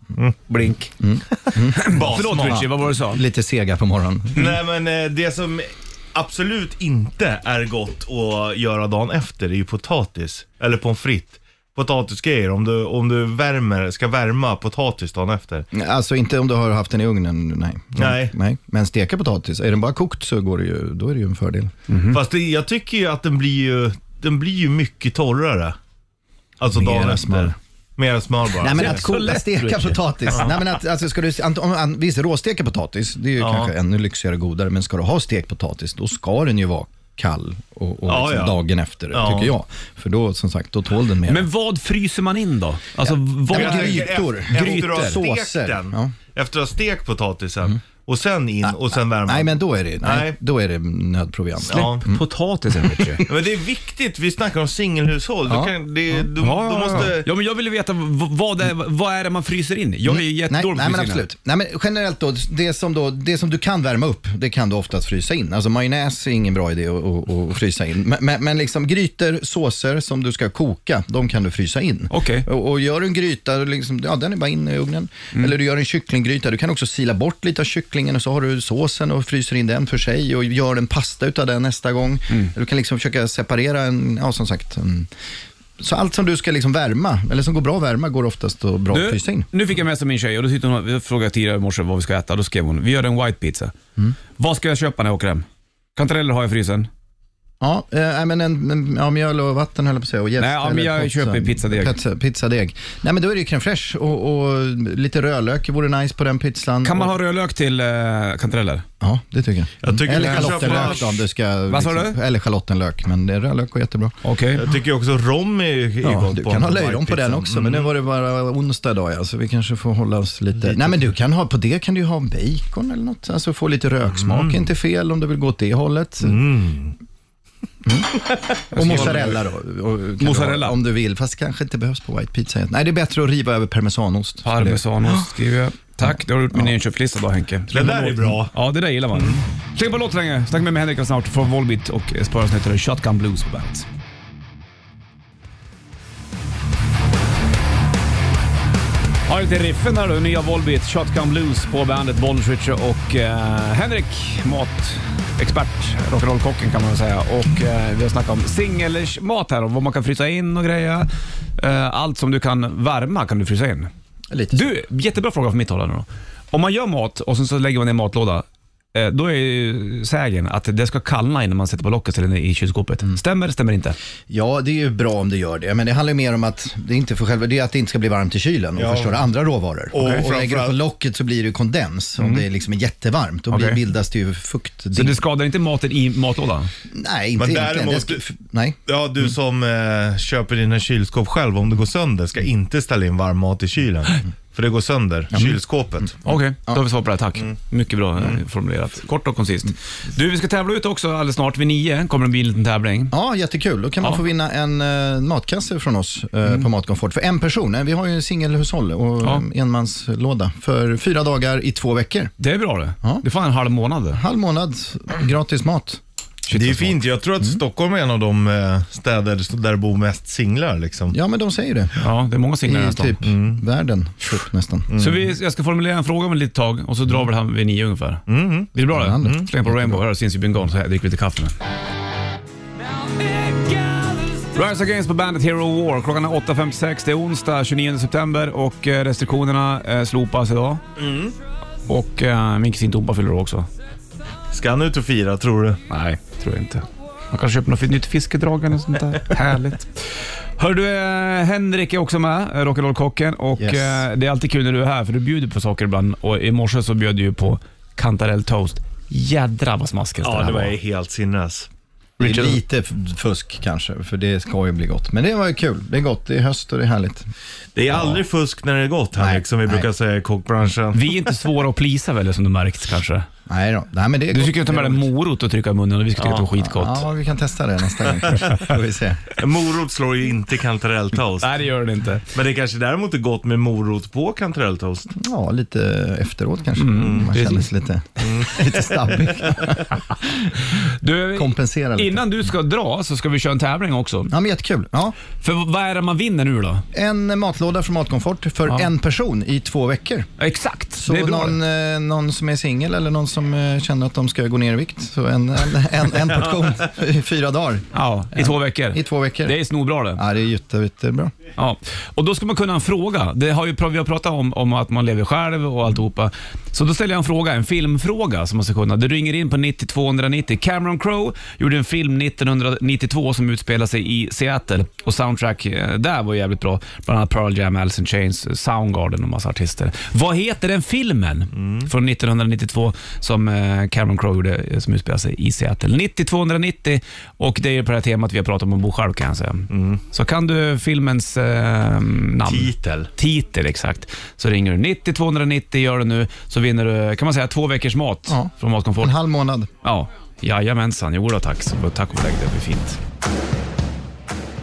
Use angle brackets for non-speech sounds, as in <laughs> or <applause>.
Mm. Blink. Förlåt Richie, vad var det du sa? Lite sega på morgonen. Nej men eh, det som absolut inte är gott att göra dagen efter är ju potatis. Eller pommes frites. Potatisgrejer om du, om du värmer, ska värma potatis dagen efter. Alltså inte om du har haft den i ugnen, nej. Nej. nej. Men steka potatis, är den bara kokt så går det ju, då är det ju en fördel. Fast det, jag tycker ju att den blir ju, den blir ju mycket torrare. Alltså Mera dagen smör. efter. Mera smör bara. Nej men Det är att så koka, lätt, steka Richie. potatis. Nej men att, alltså ska du, ant- om, an, visst råsteka potatis, det är ju Ja. kanske ännu lyxigare och godare, men ska du ha stekt potatis, då ska den ju vara kall och, och Ja, liksom ja. dagen efter, Ja. tycker jag. För då, som sagt, då tål den mer. Men vad fryser man in då? Alltså vad... Ja, men- grytor. Efter, efter att ha Grytor. Såser. stekt den. Ja. Mm. Ah, Efter att ha stekt potatisen. Och sen in och sen värma. nej men då är det, nej, Nej. Då är det nödproviant. Ja. Släpp potatisen Richie. Ja, Men det är viktigt, vi snackar om singelhushåll. Ja. Du kan, det, du, Ja, du måste... ja, men jag ville veta v- vad, det är, vad är det man fryser in? Jag är ju Nej, jättedålig på nej att men frysa in absolut. Nej, men generellt då det, som då, det som du kan värma upp, det kan du oftast frysa in. Alltså majonnäs är ingen bra idé att, att, att frysa in. Men, men, men liksom grytor, såser som du ska koka, de kan du frysa in. Okej. Och, och gör du en gryta, då liksom, ja, den är bara in i ugnen. Mm. Eller du gör en kycklinggryta, du kan också sila bort lite av kycklingen och så har du såsen och fryser in den för sig och gör en pasta utav den nästa gång. Mm. Du kan liksom försöka separera en, ja som sagt, en, så allt som du ska liksom värma, eller som går bra att värma, går oftast att bra att Du, frysa in. nu fick jag med sig min tjej och då tyckte hon, jag frågade tidigare i morse vad vi ska äta. Då skrev hon, vi gör en white pizza. Vad ska jag köpa när jag åker hem? Kantareller har jag i frysen. Ja, eh, nej, men en, en, ja, mjöl och vatten höll jag på att säga. Och jäst, Nej, ja, men eller jag pizza. köper pizzadeg. Pizza, pizzadeg. Nej, men då är det ju crème fraîche och, och lite rödlök vore nice på den pizzan. Kan man och, ha rödlök till eh, kantareller? Ja, det tycker jag. Jag tycker eller vi kan schalottenlök köpa- då, om du ska... liksom- Vad sa du? Eller schalottenlök, men det, rödlök går jättebra. Okej. Jag tycker också rom är är Ja, gott du på kan ha en löjrom på pizzan. den också, men nu var det bara onsdag idag ja, så vi kanske får hålla oss lite... Nej, men du kan ha, på det kan du ju ha bacon eller något, alltså få lite röksmak, inte fel om du vill gå åt det hållet. Mm. Och mozzarella då. Och, kan du Mozzarella. Ha, om du vill, fast kanske inte behövs på white pizza. Nej, det är bättre att riva över parmesanost. Parmesanost skriver jag. Tack, du har gjort min inköpslista då Henke. Det där är bra. Ja, det där gillar man. Släng på låt länge. Snack med mig Henrik snart från Volbeat och eh, spöras nu till Shotgun Blues på bandet. Har lite riffen där du. Nya Volbeat, Shotgun Blues på bandet. Bollnäs Ritchie och eh, Henrik, matexpert, rock'n'roll-kocken kan man väl säga. Och eh, vi har snackat om singelers mat här och vad man kan frysa in och grejer. Eh, allt som du kan värma kan du frysa in. Lite så. Du, jättebra fråga från mitt håll här nu då. Om man gör mat och sen så lägger man i en matlåda, eh, då är ju sägen att det ska kallna innan man sätter på locket eller i kylskåpet. Stämmer, stämmer inte? Ja, det är ju bra om du gör det. Men det handlar ju mer om att det är inte för själva, det är att det inte ska bli varmt i kylen och förstöra andra råvaror. Och, och lägger du på framförallt- locket så blir det kondens om det liksom är jättevarmt. Då blir, Mm. Okej. bildas det ju fukt. Så det skadar inte maten i matlådan? Nej, inte Men egentligen. Det däremot- ska- f- Nej. Ja, du som eh, köper dina kylskåp själv om det går sönder ska inte ställa in varm mat i kylen. Mm. För det går sönder, kylskåpet. Okej, då har vi svar på det. Tack. Mycket bra eh, formulerat. Kort och koncist. Du, vi ska tävla ut också alldeles snart. Vid nio kommer det bli en liten tävling. Ja, jättekul. Då kan man Ja. Mm. få vinna en eh, matkasse från oss eh, på Matkomfort. För en person. Eh, Vi har ju en singelhushåll och Ja. en enmanslåda för fyra dagar i två veckor. Det är bra det. Ja. Det är fan en halv månad. det. Halv månad, gratis mat. Det är ju fint, jag tror att Mm. Stockholm är en av de eh, städer där det bor mest singlar liksom. Ja, men de säger det. Ja, det är många singlar i den här I stan. typ Mm. världen, typ, nästan. Så vi, jag ska formulera en fråga om ett litet tag och så drar vi det här vid nio ungefär. Blir det bra det? Mm. Släng på Rainbow här, since you've been gone, så här dricker vi lite kaffe nu. Rise Against på bandet Hero War. Klockan är 8.56, det är onsdag 29 september och eh, restriktionerna eh, slopas idag. Och eh, min kusin Tompa fyller år också. Ska han ut och fira tror du? Nej, tror jag inte. Man kanske köper något fi- nytt fiskedrag eller sånt där. Härligt. Hör du, eh, Henrik är också med, eh, rock'n'roll-kocken. Och Yes. eh, det är alltid kul när du är här, för du bjuder på saker ibland. Och i morse så bjöd du ju på kantarelltoast. Jädrar vad smaskigt Ja, här det var ju helt sinnes. Det är lite f- fusk kanske, för det ska ju bli gott. Men det var ju kul. Det är gott, det är höst och det är härligt. Det är aldrig fusk när det är gott Henrik, som vi nej. brukar säga i kockbranschen. Vi är inte svåra att plisa väl, som du märkt kanske? Nej då. Nej, men det är Du gott. skulle kunna ta med dig morot och trycka i munnen och vi skulle tycka att det var skitgott. Ja, vi kan testa det nästa <laughs> gång kanske. Får vi se. Morot slår ju inte kantarelltoast. Nej, det gör det inte. Men det kanske däremot är gott med morot på kantarelltoast. Ja, lite efteråt kanske. Mm, Man känner sig lite, lite stabbig. Du, Kompensera lite. innan du ska dra så ska vi köra en tävling också. Ja, men jättekul. Ja. För vad är det man vinner nu då? En matlåda från Matkomfort för en person i två veckor. Exakt, Så det är bra. någon, eh, någon som är singel eller någon som eh, känner att de ska gå ner i vikt. Så en, en, en, en <laughs> portion i fyra dagar. Ja, i två veckor. I två veckor. Det är snorbra det. Ja, det är jätte, jättebra. Ja. Och då ska man kunna ha en fråga. Det har ju, vi har pratat om, om att man lever själv och alltihopa. Så då ställer jag en fråga, en filmfråga som man ska kunna. Du ringer in på 90 290. Cameron Crowe gjorde en film 1992 som utspelar sig i Seattle och soundtrack eh, där var jävligt bra. Bland annat Pearl Jam, Alice in Chains, Soundgarden och massa artister. Vad heter den filmen från 1992 som eh, Cameron Crowe gjorde, eh, som utspelar sig i Seattle? 90 290 och det är ju på det här temat vi har pratat om att bo själv kan jag säga. Så kan du filmens eh, namn? Titel. Titel, exakt. Så ringer du 90 290, gör det nu, så vinner du, kan man säga, två veckors mat Ja. från Matkomfort. En halv månad. Ja, jajamensan. Jo då, tack. Så, tack och belägg, det blir fint.